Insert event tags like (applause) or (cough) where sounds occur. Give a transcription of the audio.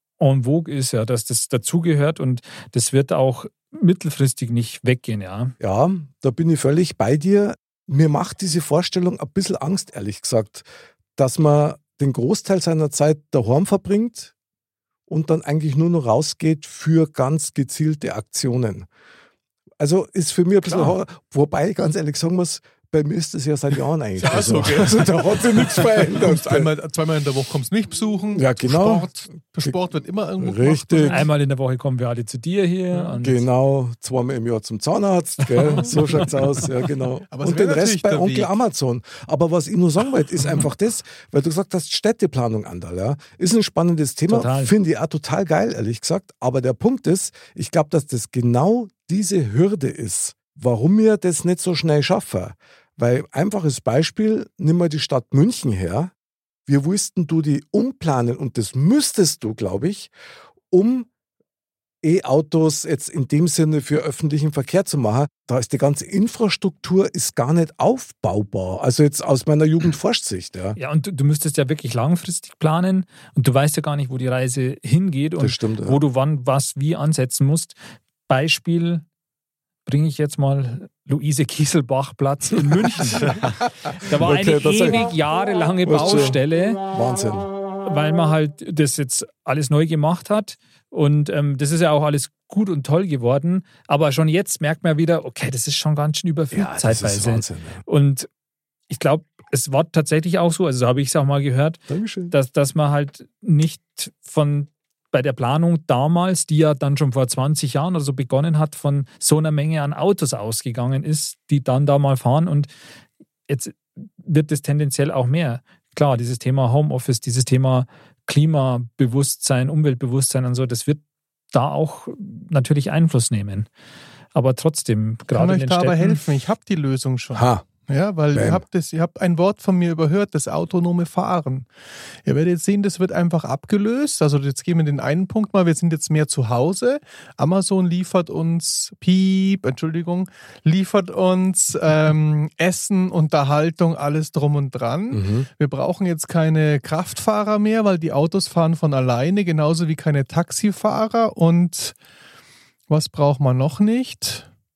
en vogue ist, ja, dass das dazugehört und das wird auch mittelfristig nicht weggehen, ja. Ja, da bin ich völlig bei dir. Mir macht diese Vorstellung ein bisschen Angst, ehrlich gesagt, dass man den Großteil seiner Zeit daheim verbringt und dann eigentlich nur noch rausgeht für ganz gezielte Aktionen. Also ist für mich ein bisschen Klar. Horror, wobei ich ganz ehrlich sagen muss, bei mir ist das ja seit (laughs) Jahren eigentlich Ja, so. so, gell? Also da hat sich nichts verändert. Kommst einmal, zweimal in der Woche kommst nicht besuchen. Ja, genau. Sport, der Sport wird immer irgendwo Richtig. Gemacht. Einmal in der Woche kommen wir alle zu dir hier und Genau, zweimal im Jahr zum Zahnarzt, gell? so schaut's aus, ja genau. Aber es und wär den Rest natürlich bei der Onkel Weg. Amazon. Aber was ich nur sagen wollte, (laughs) ist einfach das, weil du gesagt hast, Städteplanung, Andal, ja, ist ein spannendes Thema, Total. finde ich auch total geil, ehrlich gesagt. Aber der Punkt ist, ich glaube, dass das genau diese Hürde ist, warum wir das nicht so schnell schaffen. Weil einfaches Beispiel, nimm mal die Stadt München her. Wir wussten du die umplanen und das müsstest du, glaube ich, um E-Autos jetzt in dem Sinne für öffentlichen Verkehr zu machen, da ist die ganze Infrastruktur ist gar nicht aufbaubar. Also jetzt aus meiner Jugendforschsicht, ja. ja, und du, du müsstest ja wirklich langfristig planen und du weißt ja gar nicht, wo die Reise hingeht und Das stimmt. Ja. wo du wann, was, wie ansetzen musst. Beispiel bringe ich jetzt mal Luise Kieselbach Platz (laughs) in München. da war Okay, eine das- ewig jahrelange Weißt du- Baustelle. Wahnsinn. weil man halt das jetzt alles neu gemacht hat. Und ähm, das ist ja auch alles gut und toll geworden. Aber schon jetzt merkt man wieder, okay, das ist schon ganz schön überfüllt Ja, das ist zeitweise. Wahnsinn. Ja. Und ich glaube, es war tatsächlich auch so, also so habe ich es auch mal gehört, Dankeschön. dass, dass man halt nicht von bei der Planung damals, die ja dann schon vor 20 Jahren oder so begonnen hat, von so einer Menge an Autos ausgegangen ist, die dann da mal fahren. Und jetzt wird es tendenziell auch mehr. Klar, dieses Thema Homeoffice, dieses Thema Klimabewusstsein, Umweltbewusstsein und so, das wird da auch natürlich Einfluss nehmen. Aber trotzdem, Kann gerade in euch den da aber Städten, helfen. Ich habe die Lösung schon. Ha, Ja, weil Bam. ihr habt, das, ihr habt ein Wort von mir überhört, das autonome Fahren. Ihr werdet jetzt sehen, das wird einfach abgelöst. Also jetzt gehen wir den einen Punkt mal, wir sind jetzt mehr zu Hause. Amazon liefert uns, piep, Entschuldigung, liefert uns ähm, Essen, Unterhaltung, alles drum und dran. Hm. Wir brauchen jetzt keine Kraftfahrer mehr, weil die Autos fahren von alleine, genauso wie keine Taxifahrer. Und was braucht man noch nicht?